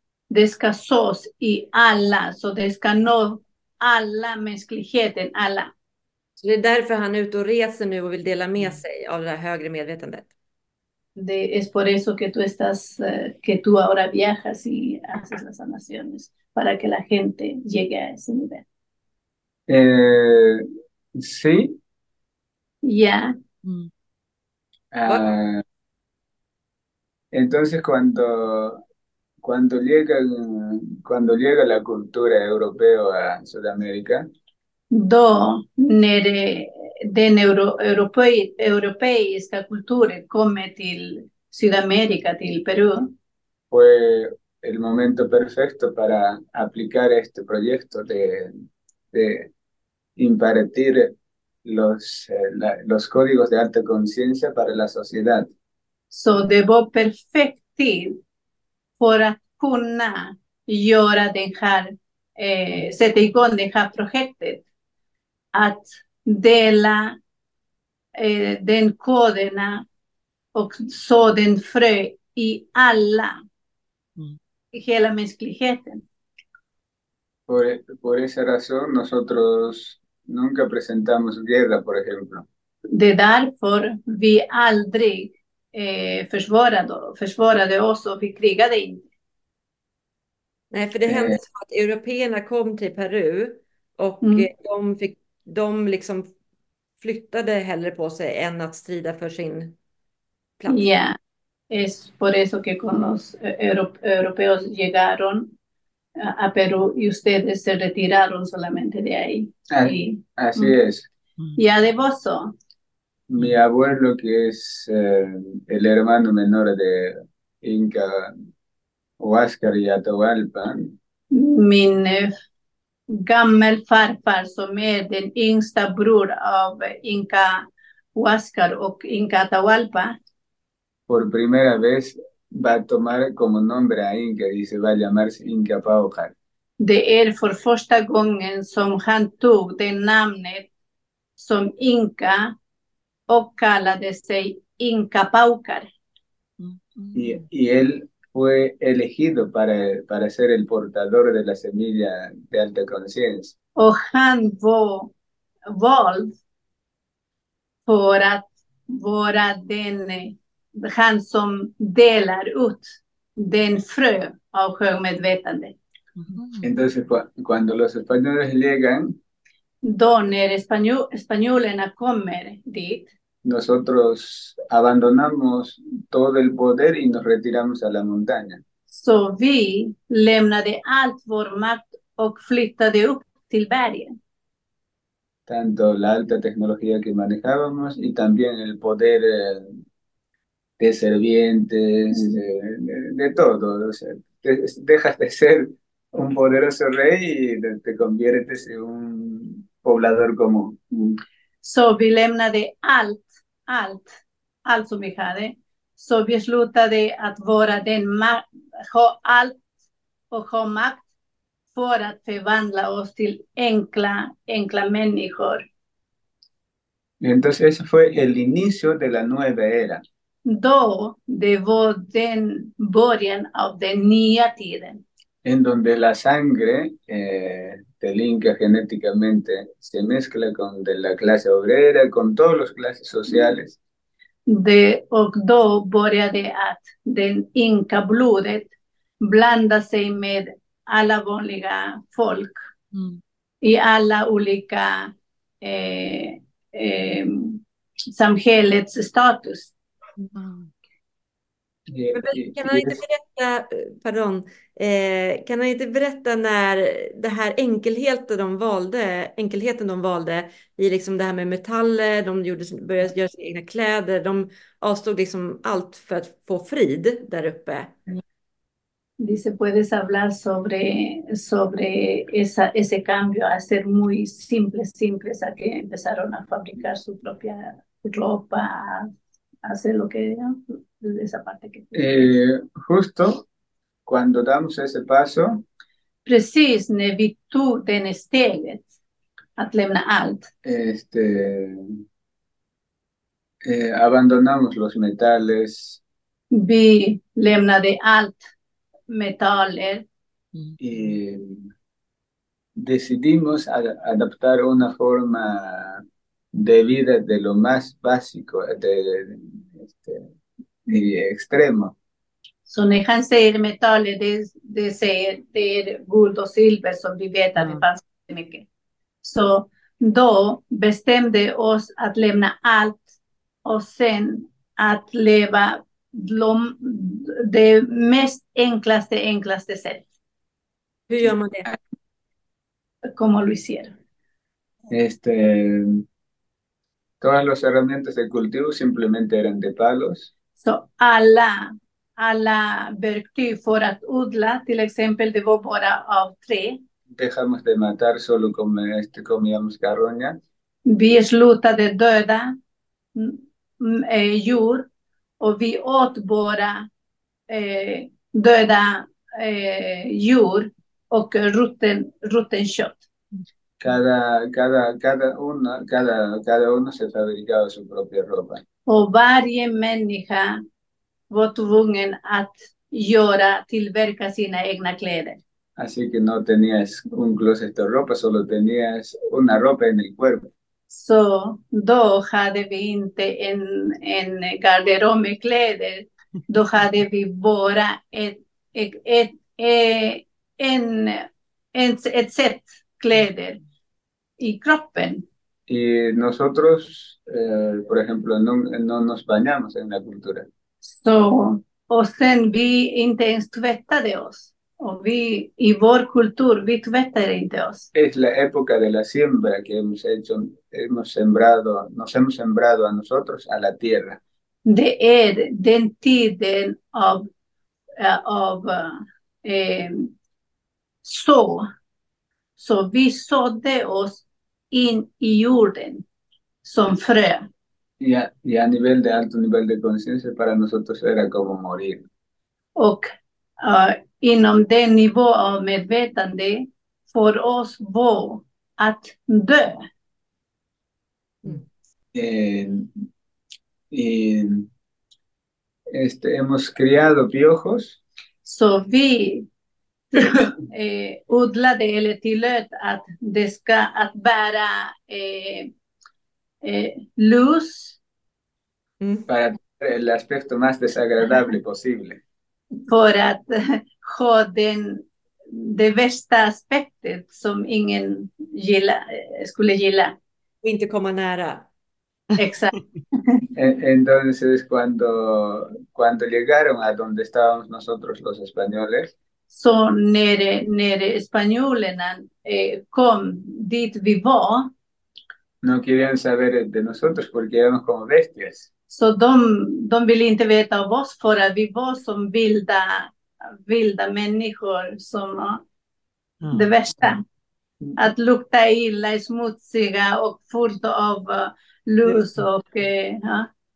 det ska sås i alla, så det ska nå alla mänskligheten, alla. Så det är därför han är ute och reser nu och vill dela med sig av det här högre medvetandet. De, es por eso que tú estás, eh, que tú ahora viajas y haces las sanaciones, para que la gente llegue a ese nivel. Eh, sí, Ya, Mm. ah, entonces cuando, cuando llega, cuando llega la cultura europea a Sudamérica, då när det, den euro, europei, europeiska kulturen kommer till Sydamerika, till Peru, fue el momento perfecto para aplicar este proyecto de, de impartir los, eh, la- los códigos de alta conciencia para la sociedad. så det var perfekt tid för att kunna göra den här, eh, sätta igång det här projektet. Att dela eh, den koderna och så den frö i alla, Mm. i hela mänskligheten. Por, por esa razón nosotros nunca presentamos guerra, por ejemplo. Det är därför vi aldrig eh, försvarade, försvarade oss och vi krigade inte. Nej, för det Eh. hände så att européerna kom till Peru och Mm. eh, de, fick, de liksom flyttade hellre på sig än att strida för sin plats. Ya, es por eso que con los eh, euro- europeos llegaron a, a Perú y ustedes se retiraron solamente de ahí. Ah, Y Así Mm. es. Mm. ya de so, Mi abuelo, que es eh, el hermano menor de Inca Huáscar y Atahualpa, min gammelfarfar som är den yngsta bror av Inka Huáscar och Inka Atahualpa, por primera vez va a tomar como nombre a Inca y se va a llamarse Inca Paucar. det är för första gången som han tog det namnet som Inka och kallade sig Inka Paukar. Mm. Y, y él fue elegido para, para ser el portador de la semilla de alta conciencia. Och han var vald för att vara den, han som delar ut den frö av självmedvetande. Mhm. Entonces, cu- cuando los españoles llegan, Då när spanjo, spanjolerna kommer dit, nosotros abandonamos todo el poder y nos retiramos a la montaña. så vi lämnade allt vår makt och flyttade upp till bergen. Tanto la alta tecnología que manejábamos y también el poder eh, de servientes, de, de- de todo. O sea, te- dejas de ser un poderoso rey y te, te conviertes en un poblador común. Så vi lämnade allt, allt, allt som vi hade. Så vi slutade att vara den ha allt och ha makt för att förvandla oss till enkla, enkla människor. Entonces ese fue el inicio de la nueva era. Då det var den början av den nya tiden. en donde la sangre eh, del Inca genéticamente se mezcla con de la clase obrera, con todas las clases sociales. Började det att den inka-blodet blandade sig med alla vanliga folk Mm. i alla olika eh, eh, samhällets status. Men Kan han inte berätta, pardon, eh, kan han inte berätta när det här enkelheten de valde, enkelheten de valde i liksom det här med metaller, de gjorde, började göra sina egna kläder, de avstod liksom allt för att få frid där uppe. Dice, puedes hablar sobre, sobre esa, ese cambio a ser muy simples, simples, a que empezaron a fabricar su propia ropa, a hacer lo que, de esa parte que... eh, justo cuando damos ese paso, Precis när vi tog den steget att lämna allt, este, eh, abandonamos los metales. Vi lämnade allt metaller y decidimos adaptar una forma de vida de lo más básico, de, de- este, y extremo. Så ni kan säga metaller, det, det säger det är guld och silver som vi vet att det fanns mycket. Så då bestämde oss att lämna allt och sen att leva de, det mest enklaste, enklaste sätt. Hur gör man det? Como lo hicieron. Este, todas las herramientas de cultivo simplemente eran de palos. Så alla, alla verktyg för att odla, till exempel, det var bara av trä. Dejamos de matar, solo come- este, comíamos carroña. Vi slutade döda mm, mm, eh, djur och vi åt bara eh, döda eh, djur och rutten, rutten kött. Cada, cada, cada uno, cada, cada uno se fabricaba su propia ropa. Och varje människa var tvungen att göra, tillverka sina egna kläder. Así que no tenías un closet de ropa, solo tenías una ropa en el cuerpo. Så då hade vi inte en, en garderob med kläder. Då hade vi bara ett, ett, ett, eh, en, en, ett sätt kläder i kroppen. Y nosotros, eh, por ejemplo, no, no nos bañamos en la cultura. Så, och sen vi inte ens tvättade oss. Och vi i vår kultur, vi tvättade inte oss. Es la época de la siembra que hemos hecho, hemos sembrado, nos hemos sembrado a nosotros, a la tierra. Det är den tiden av, eh, av eh, så. Så vi sådde oss in i jorden som frö. Y a, y a nivel de alto nivel de conciencia, para nosotros era como morir. Och eh, inom den nivå av medvetande för oss var att dö. Eh, y este, hemos criado piojos Så vi eh, odlade eller tillät att det ska att bära eh, eh, lus Mm. para tener el aspecto más desagradable posible. för att ha den, det värsta aspektet som ingen gilla, eh, skulle gilla. Och inte komma nära. Exakt. Entonces, cuando, cuando llegaron a donde estábamos nosotros los españoles, Så när, när spanjorerna eh, kom dit vi var, no querían saber de nosotros porque éramos como bestias. så de, de ville inte veta av oss för att vi var som vilda, vilda människor som var det värsta. Att lukta illa, smutsiga och fullt av eh, lus och eh, ja.